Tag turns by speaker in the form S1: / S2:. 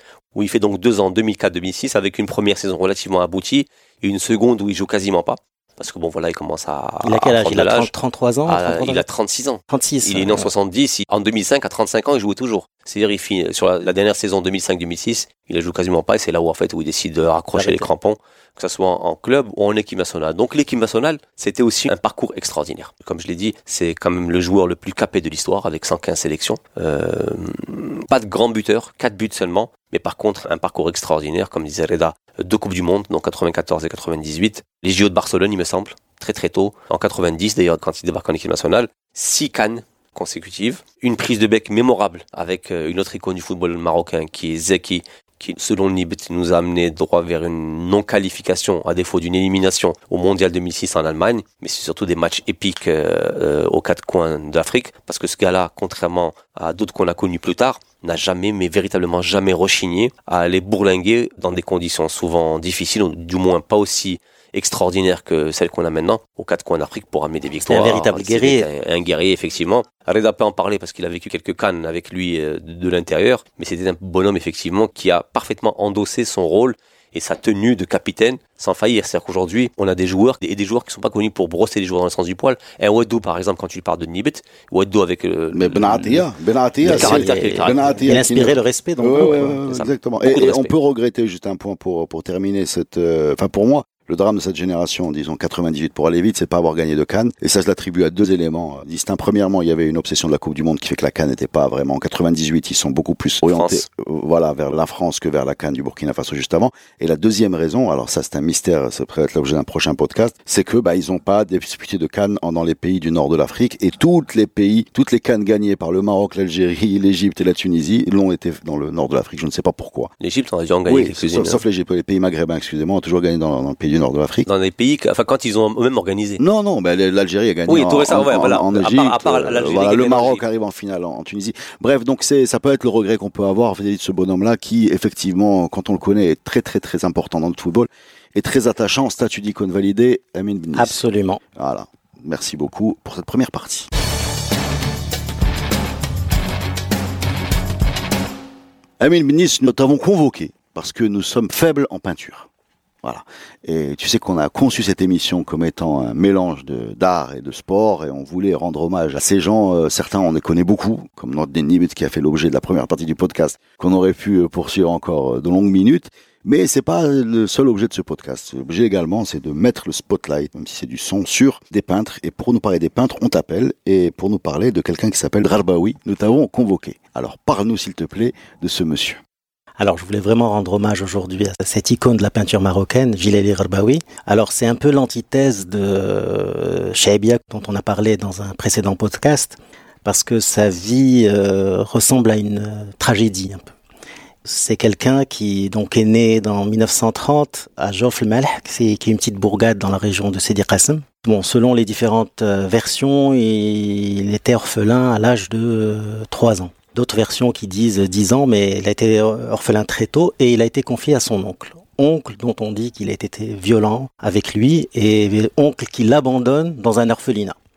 S1: où il fait donc deux ans 2004-2006 avec une première saison relativement aboutie et une seconde où il joue quasiment pas. Parce que bon, voilà, il commence à.
S2: Il a quel âge? Il a 33 ans
S1: ah, Il a 36 ans.
S2: 36.
S1: Il est né en 70. En 2005, à 35 ans, il jouait toujours. C'est-à-dire, il sur la, dernière saison 2005-2006, il ne joue quasiment pas et c'est là où, en fait, où il décide de raccrocher les crampons, que ce soit en club ou en équipe nationale. Donc, l'équipe nationale, c'était aussi un parcours extraordinaire. Comme je l'ai dit, c'est quand même le joueur le plus capé de l'histoire avec 115 sélections. Euh, pas de grand buteur, 4 buts seulement. Mais par contre, un parcours extraordinaire, comme disait Reda, deux Coupes du Monde, donc 94 et 98. Les JO de Barcelone, il me semble, très très tôt. En 90, d'ailleurs, quand il débarque en équipe nationale. Six cannes consécutives. Une prise de bec mémorable avec euh, une autre icône du football marocain qui est Zeki, qui, selon Nibet, nous a amené droit vers une non-qualification, à défaut d'une élimination au Mondial 2006 en Allemagne. Mais c'est surtout des matchs épiques euh, euh, aux quatre coins d'Afrique, parce que ce gars-là, contrairement à d'autres qu'on a connus plus tard, n'a jamais, mais véritablement jamais rechigné à aller bourlinguer dans des conditions souvent difficiles, ou du moins pas aussi extraordinaires que celles qu'on a maintenant aux quatre coins d'Afrique pour amener des victoires.
S2: un véritable guerrier.
S1: Un, guerrier, effectivement. Reda peut en parler parce qu'il a vécu quelques cannes avec lui euh, de l'intérieur, mais c'était un bonhomme, effectivement, qui a parfaitement endossé son rôle et sa tenue de capitaine sans faillir. C'est-à-dire qu'aujourd'hui, on a des joueurs et des joueurs qui sont pas connus pour brosser les joueurs dans le sens du poil. Un Wadou, par exemple, quand tu parles de Nibet, Wadou avec euh, le.
S3: Mais Benatia, Benatia,
S2: il a inspiré le respect. Donc,
S3: exactement. Et, on peut regretter juste un point pour pour terminer cette. Euh, enfin, pour moi, le drame de cette génération, disons 98 pour aller vite, c'est pas avoir gagné de Cannes. Et ça, je l'attribue à deux éléments distincts. Premièrement, il y avait une obsession de la Coupe du Monde qui fait que la Cannes n'était pas vraiment. En 98, ils sont beaucoup plus orientés, euh, voilà, vers la France que vers la Cannes du Burkina Faso juste avant. Et la deuxième raison, alors ça, c'est un mystère, ça pourrait être l'objet d'un prochain podcast, c'est que, bah, ils ont pas disputé de Cannes dans les pays du nord de l'Afrique et toutes les pays, toutes les Cannes gagnées par le Maroc, l'Algérie, l'Égypte et la Tunisie l'ont été dans le nord de l'Afrique. Je ne sais pas pourquoi.
S1: L'Égypte on a déjà gagné
S3: oui, sauf, sauf l'Égypte, les pays maghrébins, excusez-moi, ont toujours gagné dans, dans le pays du nord de l'Afrique.
S1: Dans les pays, enfin quand ils ont eux-mêmes organisé.
S3: Non, non, ben, l'Algérie a gagné
S1: oui,
S3: en,
S1: tout ça, ouais, voilà.
S3: en, Égypte. À part, à part euh, voilà, le Maroc arrive en finale en, Tunisie. Bref, donc c'est ça peut être le regret qu'on peut avoir vis-à-vis de ce bonhomme-là qui, effectivement, quand on le connaît, est très très très important dans le football et très attachant, statut d'icône validé, Amin Benis.
S2: Absolument.
S3: Voilà. Merci beaucoup pour cette première partie. Amin Benis, nous t'avons convoqué parce que nous sommes faibles en peinture. Voilà. Et tu sais qu'on a conçu cette émission comme étant un mélange d'art et de sport, et on voulait rendre hommage à ces gens. Euh, certains, on les connaît beaucoup, comme notre Nibet qui a fait l'objet de la première partie du podcast, qu'on aurait pu euh, poursuivre encore euh, de longues minutes. Mais c'est pas le seul objet de ce podcast. L'objet également, c'est de mettre le spotlight, même si c'est du son, sur des peintres. Et pour nous parler des peintres, on t'appelle. Et pour nous parler de quelqu'un qui s'appelle Rarbaoui, nous t'avons convoqué. Alors parle-nous, s'il te plaît, de ce monsieur.
S2: Alors, je voulais vraiment rendre hommage aujourd'hui à cette icône de la peinture marocaine, Gilali Rarbaoui. Alors, c'est un peu l'antithèse de Shaibia, dont on a parlé dans un précédent podcast, parce que sa vie euh, ressemble à une tragédie un peu. C'est quelqu'un qui donc est né dans 1930 à Jof el qui est une petite bourgade dans la région de Sidi Qassem. Bon, selon les différentes euh, versions, il était orphelin à l'âge de 3 euh, ans d'autres versions qui disent 10 ans, mais il a été orphelin très tôt et il a été confié à son oncle. Oncle dont on dit qu'il a été violent avec lui et oncle qui l'abandonne dans un orphelinat.